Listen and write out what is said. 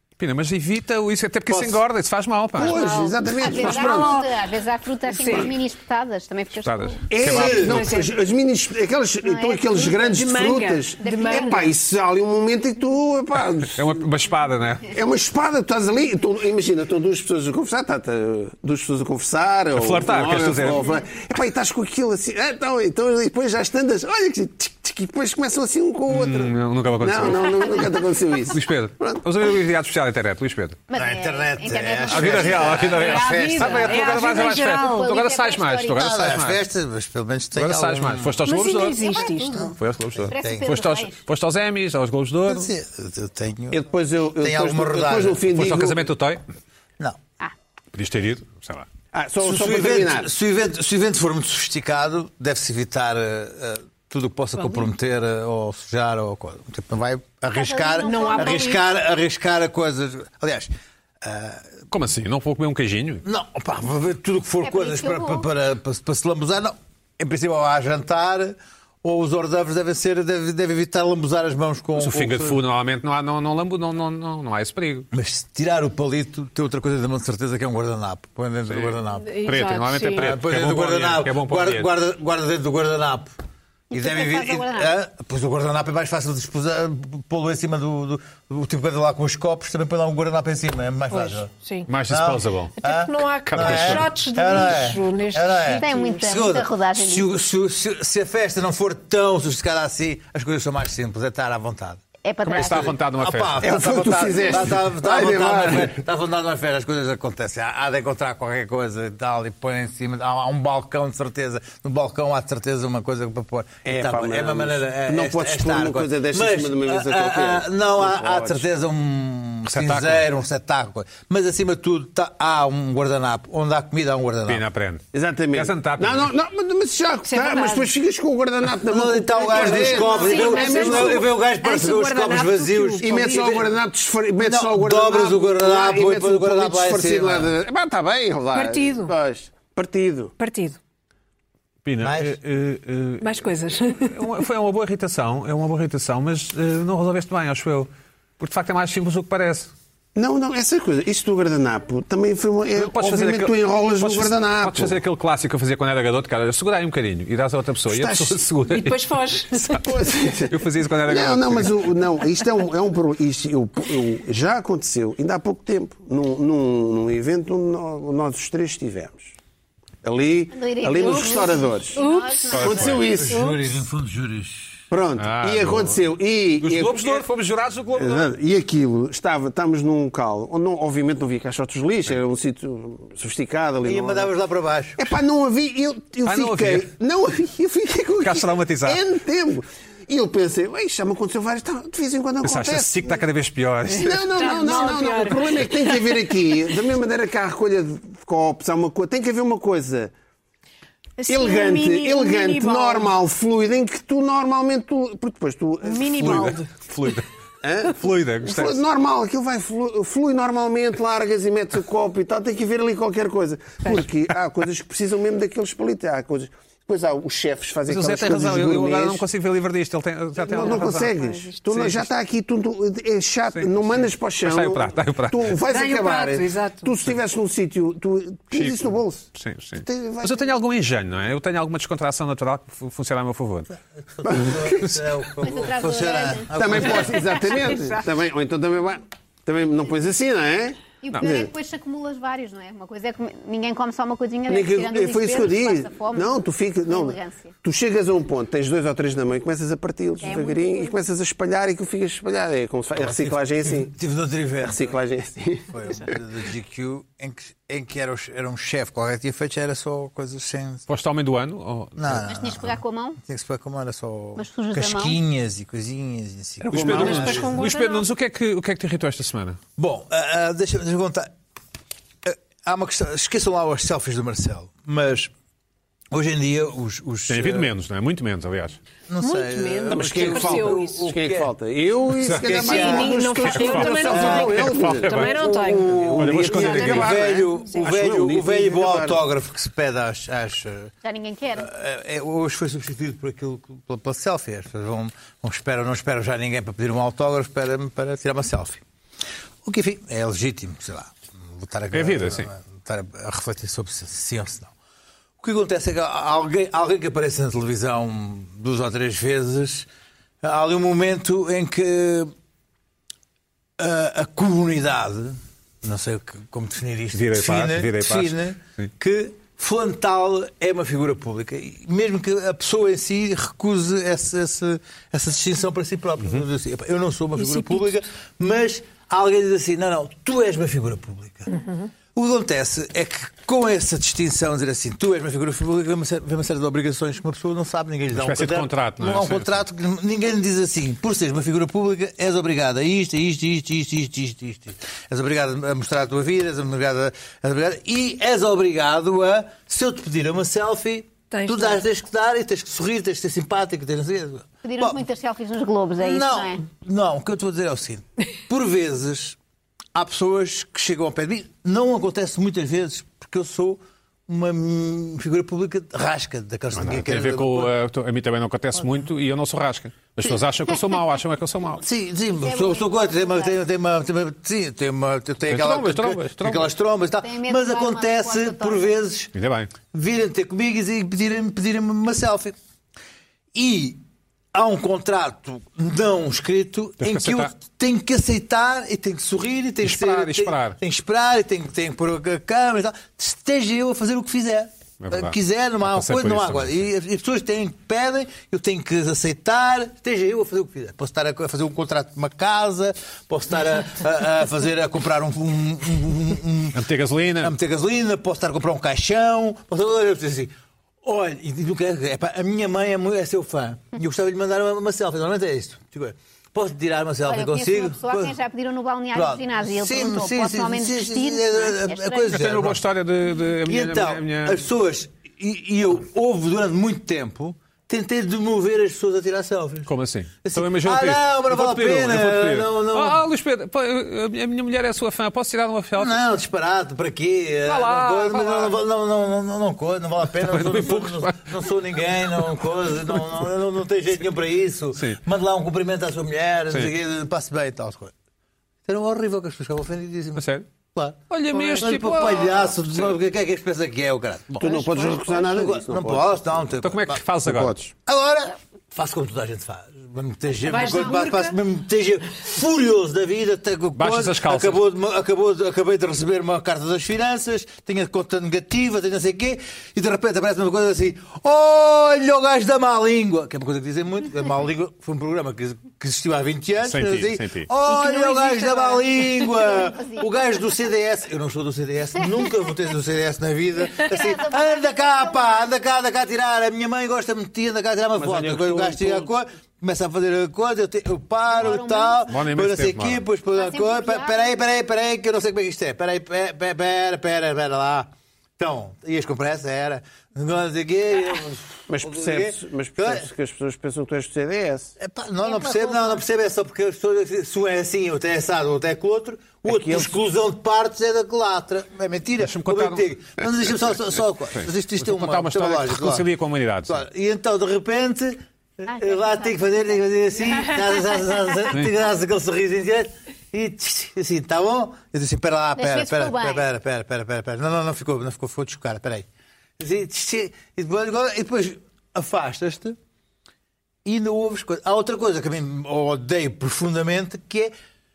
Pina, mas evita o isso, até porque Posso? isso engorda, isso faz mal, pá. Pois, Às exatamente. Mas vezes, há pronto. fruta, às vezes há fruta assim, Sim. com as mini espetadas, também ficas Espetadas. com- É, Kebab. não, Mas é- as, as minis, aquelas, então, aqueles fruta. grandes De de manga. frutas. De manga. É pá, isso há ali um momento em que tu, epá, É uma, uma espada, não é? é uma espada, tu estás ali, então, imagina, estão duas pessoas a conversar, tá, tá, duas pessoas a conversar, a flertar, ou, queres dizer? ou, ou, epá, e estás com aquilo assim, ah, então, então e depois já estandas, olha que tchic, tchic, e depois começam assim um com o outro. Hum, Não, nunca me aconteceu. Não, não, não, nunca te aconteceu isso. Luís Pedro, vamos ouvir o enviado especial à internet, Luís Pedro. Mas Na é- internet, a internet é, não às À se vida mexe. real, à vida real. à festa. Ah, bem, tu É à agora vais vida a mais festa. geral. Tu agora sais mais, tu agora Ah, sais às mais. festas, mas pelo menos tem Agora sais algum- mais. Foste aos Mas Globos de ainda Ouro. existe isto. Foi aos Globos de Ouro. Parece o Pedro Foste aos, Reis. foste aos Emmys, aos Globos de Ouro. Eu tenho. Eu depois eu, eu Tem depois, alguma eu rodada? depois no fim Foste digo, ao casamento do Toy. Não. Podias ter ido, sei lá. Ah, só, Se, só o para terminar. evento, se, o evento, se o evento for muito sofisticado, deve-se evitar eh, eh, tudo o que possa comprometer eh, ou sujar ou coisa. Tipo, não vai arriscar, ali não há arriscar, arriscar a coisas. Aliás, Como assim? Não vou comer um queijinho? não, opá, vou ver tudo o que for É por coisas isso que eu para, para, vou. para, para- para se lambuzar, não. Em princípio, ou há jantar, ou os hors d'oeuvres devem ser, deve, deve evitar lambuzar as mãos com Se o com- finger de fu normalmente não há, não, não, lambu- não, não, não, não há esse perigo. Mas se tirar o palito, tem outra coisa da mão de certeza que é um guardanapo. Põe dentro do guardanapo. Preto, normalmente é sim. preto. Ah, Põe que é dentro do bom para o guardanapo. ambiente, que é bom para o guarda, ambiente. guarda, guarda dentro do guardanapo. E E tu devem não fazes vir. o guardanapo? Ah, pois o guardanapo é mais fácil de expusar, pô-lo em cima do, do, do tipo de lá com os copos, também põe lá um guardanapo em cima, é mais Pois, fácil. sim. Mais disposable. Até porque não há Cada vez caixotes de Era, é. lixo neste Era, é. Tem muita, muita rodagem. se, o- se, o- se, se a festa não for tão sofisticada assim, as coisas são mais simples, é estar à vontade. É para Como é que trás. está à vontade numa Ah, pá, festa? É, foi o que tu tá- fizeste. tá- tá- tá à Vai, vontade vai. numa festa, Está à vontade numa festa, as coisas acontecem. Há, há de encontrar qualquer coisa e tal, e põe em cima. Há, há um balcão, de certeza. No balcão há de certeza uma coisa para pôr. É, E tá pá, bom, não, é uma mas maneira. é- não é- podes é pôr uma estar, coisa desta em mas, cima de uma mesa ah, ah, qualquer. ah, Não, há, Não há de podes. certeza um Receptáculo. cinzeiro, um receptáculo. Mas acima de tudo tá- há um guardanapo. Onde há comida, há um Pina, guardanapo. aprende. Exatamente. Queres andar, Pina? não, não, não, mas- mas já é tá, verdade. mas depois ficas com o guardanapo na mão. Não, e está o gajo dos É, copos. não, E vê o- é mas mesmo- antes e vê o gajo do- antes para do os copos guardanapo, vazios. tu- E metes só o guardanapo, desfar- metes só o Não, guardanapo. dobras o guardanapo e metes pões o guardanapo palito lá em disfarcido cima. lá de- Pá, está bem, lá. Partido. Pois, partido. Partido. Pina, Mais? eh, eh, eh, Mais coisas. É uma- Foi uma boa irritação, é uma boa irritação, mas eh, não resolveste bem, acho eu. Porque de facto é mais simples do que parece. Não, não, essa coisa. Isto do guardanapo também foi uma. É, Podes fazer obviamente aquele- tu enrolas no podes fazer- guardanapo. Podes fazer aquele clássico que eu fazia quando era garoto, cara, segura aí um bocadinho e dás a outra pessoa e a Estás- pessoa segura. E depois foge. Eu fazia isso quando era Não, garoto. não, mas o, não, isto é um, é um problema. Isto eu- eu- já aconteceu, ainda há pouco tempo, num, num, num evento onde nó- nós os três estivemos. Ali, ali nos restauradores. Aconteceu isso. Júris, em fundo, júris. Pronto. Ah, e do- aconteceu. E, Os e, é- Globos de Ouro, fomos jurados do Globo de Ouro. Exato. E aquilo, estava, estávamos num local onde, não- obviamente, não havia caixotes de lixo, era um sítio sofisticado ali. E não- mandavas lá para baixo. É pá, não havia. Eu, eu Ah, não fiquei. havia. Não havia. Eu fiquei com Ficaste traumatizado. N tempo. E eu pensei, "Ei, já me aconteceu várias. tá, De vez em quando Pensaste, a acontece. né? É. SIC está cada vez pior. Não, não, não, não, não, não. O problema é que tem que haver aqui, da mesma maneira que há a recolha de copos, há uma coisa, tem que haver uma coisa Assim, um elegante, mini- um mini elegante, balde. normal, fluida, em que tu normalmente tu, porque depois tu Um Mini Fluida. balde. Fluida. Fluida, gostei. Flui normal, aquilo vai flu, flui normalmente, largas e metes o copo e tal, tem que haver ali qualquer coisa. Porque há coisas que precisam mesmo daqueles palitos. Há coisas. Depois há os chefes fazem Mas o Zé aquelas tem coisas razão, eu, eu agora gourmets. não consigo ver livre disto. Ele tem, já tem Não, alguma não razão. consegues. Tu não- já está aqui, tu, tu- é chato, Sim, não sim. mandas para o chão. Mas sai o prato, sai o prato. Tu vais Sai o acabar. prato, exato. tu se estivesse num sítio, tu tens isso no bolso. Sim, sim. Tu tens- vai- Mas eu tenho algum engenho, não é? Eu tenho alguma descontração natural que fu- funciona a meu favor. atrás da É o que orelha. funciona. Também podes, exatamente. também, ou então também vai. Também não pões assim, não é? E o pior é que depois se acumulas vários, não é? Uma coisa é que ninguém come só uma coisinha Nem dessas, que- É, tirando os foi isso que eu ingredientes, disse. passa fome. Não, tu ficas. Não, Elegância. tu chegas a um ponto, tens dois ou três na mão e começas a parti-los É muito devagarinho e começas a espalhar e que ficas espalhado. É como se faz, a reciclagem é assim. Tive de outro A evento. reciclagem é assim. Foi um do GQ em que, em que era, o che- era um chefe qualquer que tinha feito, já era só coisas sem. Foste homem do ano? Ou... Não, Mas tinhas que pegar com a mão? tinha que se pôr como era só Mas sujas a mão? casquinhas e coisinhas e assim. Luís Pedro, Mas depois com Nunes, Luís gota Pedro não. Nunes, o que, é que, o que é que te irritou esta semana? Bom, ah, ah, deixa-me perguntar. Ah, há uma questão. Esqueçam lá os selfies do Marcelo, mas hoje em dia os. os Tem havido ah, menos, não é? Muito menos, aliás. Não Muito sei. menos. ah, Mas Quem é que falta? Apareceu O- isso. o- Quem é que falta? Eu e se calhar Sim, mais sim, algumas não pessoas fa- é que eu também conversam não com tenho. ele. Falta, Também não tenho. Um Olha, vou dia esconder tinha de aqui. o acabar, não é? velho, o Acho eu, velho, um dia o velho tinha de bom acabar. autógrafo que se pede às. às, ah, Já ninguém quer. É, é, hoje foi substituído por aquilo que- pela, pela selfie. As pessoas vão, vão esperam, não esperam já ninguém para pedir um autógrafo para, para tirar uma selfie. O que, enfim, é legítimo, sei lá. Voltar a, É vida, sim. voltar a, a refletir sobre se sim ou se não. O que acontece é que há alguém, alguém que aparece na televisão duas ou três vezes, há ali um momento em que a, a comunidade, não sei o que- como definir isto, Virei define, paz, virei paz. define Sim. que fulano tal é uma figura pública. E mesmo que a pessoa em si recuse essa, essa, essa distinção para si própria. Diz assim, "Epá, eu não sou uma figura pública, mas alguém diz assim, não, não, tu és uma figura pública. O que acontece é que com essa distinção, dizer assim, tu és uma figura pública, vem uma série, vem uma série de obrigações que uma pessoa não sabe, ninguém lhe dá Uma espécie de contrato, não é? há um Sim, contrato contrato que ninguém lhe diz assim, por seres uma figura pública, és obrigada a isto, a isto, a isto, a isto, a isto, a isto, a isto. És obrigado a mostrar a tua vida, és obrigado, a, és obrigado e és obrigado a, se eu te pedir uma selfie, Tens tu de dás, dar. tens que dar e tens que sorrir, tens que ser simpático, tens que... Pediram-te Bom, muitas selfies nos Globos, é isso, não, é? não, não, o que eu estou a dizer é o seguinte: por vezes há pessoas que chegam ao pé de mim, não acontece muitas vezes, porque eu sou uma hum, figura pública de rasca, daquelas que ninguém Tem a quer ver com. eh, A mim também não acontece muito e eu não sou rasca. As pessoas acham que eu sou mau, acham é que eu sou mau. Sim, sim, mas sou, sou contra, tem uma, tem, tem uma, tem uma, sim, tem uma, tem, tem aquela, trombas, trombas, tem aquelas trombas e tal, Tem medo mas de dar uma acontece resposta por torta. vezes Ainda bem. virem ter comigo e pedirem-me pedirem uma selfie. E há um contrato não escrito Tens em que que eu aceitar. tenho que aceitar e tenho que sorrir e tenho que esperar, ser, e esperar. Tenho, tenho que esperar e tenho, tenho que pôr a câmera e tal. Esteja eu a fazer o que fizer. É verdade. quiser, não Eu há passei coisa, por não há isso coisa. também, E as as pessoas têm, pedem, eu tenho que aceitar, esteja eu a fazer o que quiser. Posso estar a fazer um contrato de uma casa, posso estar a, a- a fazer, a comprar um- um- um- um A meter gasolina. a meter gasolina, posso estar a comprar um caixão, posso estar eu preciso assim. Olha, e digo que é, pá, a minha mãe é, mu- é seu fã e eu gostava de lhe mandar uma, uma selfie. Normalmente é isto. Tipo, posso tirar uma selfie Olha, eu conheço consigo? uma pessoa a quem já pediram no balneário Pronto. do ginásio e ele Sim, perguntou, sim, posso um sim, ao menos sim, sim, vestir? sim, é, é, é coisa- Eu tenho uma boa história de. de- a E minha, então, a minha- a as minha- pessoas, e, e eu houve durante muito tempo, tentei demover as pessoas a tirar selfies. Como assim? Assim, então imagina ah, que- não, mas não eu vou-te vale a pedir uma, eu pena, vou-te pedir. não, não. Ah, ah, Luís Pedro, pô, eu- a minha a minha mulher é sua fã, posso tirar uma foto? Não, disparado, para quê? É, Vá lá, não, vá não, lá. não, vale- não, não, não, não, não, coisa, não vale a pena, não, sou- Também não sou- poucos, não- pá. não sou ninguém, não, coisa, não, não, não, não tenho jeito nenhum para isso. Sim. Manda lá um cumprimento à sua mulher, não Sim. sei o quê, passe bem e tal. coisa. Era um horrível que as pessoas ficavam ofendidíssimas. A sério? Claro. Olha-me este Olha tipo, para o ah. palhaço, o que é que este pensa que é o cara? Bom, Tu não podes recusar nada disso. não podes. posso, não. Então como é que fazes Não agora? podes. Agora, faço como toda a gente faz. Mesmo que esteja, Vais quando na passo- murca? passo- mesmo que esteja furioso da vida, até com- Baixas as calças. Acabou de, acabou de- acabei de receber uma carta das finanças, tenho a conta negativa, tenho não sei o quê, e de repente aparece uma coisa assim: olha o gajo da má língua, que é uma coisa que dizem muito. A má língua foi um programa que, que existiu há 20 anos. Sem mas ti, assim, sem ti. E que não Olha o gajo existe da má agora. língua, o gajo do CDS. Eu não sou do CDS, nunca votei no CDS na vida. Assim, anda cá, pá, anda cá, anda cá a tirar. A minha mãe gosta de ti, anda cá a tirar uma foto. olha, Agora o tu- gajo tira a tu- cor, começa a fazer a coisa, eu, te- eu paro Demora e tal, Demora depois imenso não tempo, sei o quê, demora. depois pôr a Está cor. sempre Pe- a Peraí, peraí, peraí, que eu não sei como é que isto é. Peraí, pe- pe- pera, pera, pera lá. Então, ias com pressa, era. Não sei o quê. eu- Mas não sei o percebes, quê. mas percebes que as pessoas pensam que tu és do CDS. Epá, não, não percebo, não, não percebo, é só porque as pessoas, se um é assim, outro é assado, outro é com o outro, O outro, por exclusão de partes, é da colatra. É mentira. Deixa-me Como é contar que digo? Mas deixa-me só, só, só uma coisa. Mas isto, isto é Vou uma, contar uma história que lógica, reconcilia com a humanidade. Claro. E então, de repente, Ah, eh, lá quero tem que fazer, tem que fazer assim, dá- dá- dá- dá- tem que dar aquele sorriso em diante, e tch, assim, tá bom? Eu disse assim, pera lá, Deixa eu pera, ver se pera, ficou pera, bem. pera, pera, pera, pera, pera. Não, não, não ficou, não ficou, ficou de chocar, peraí. E tch, assim, e depois, agora- e depois afastas-te e ainda ouves coisas. Há outra coisa que a mim odeio profundamente que é.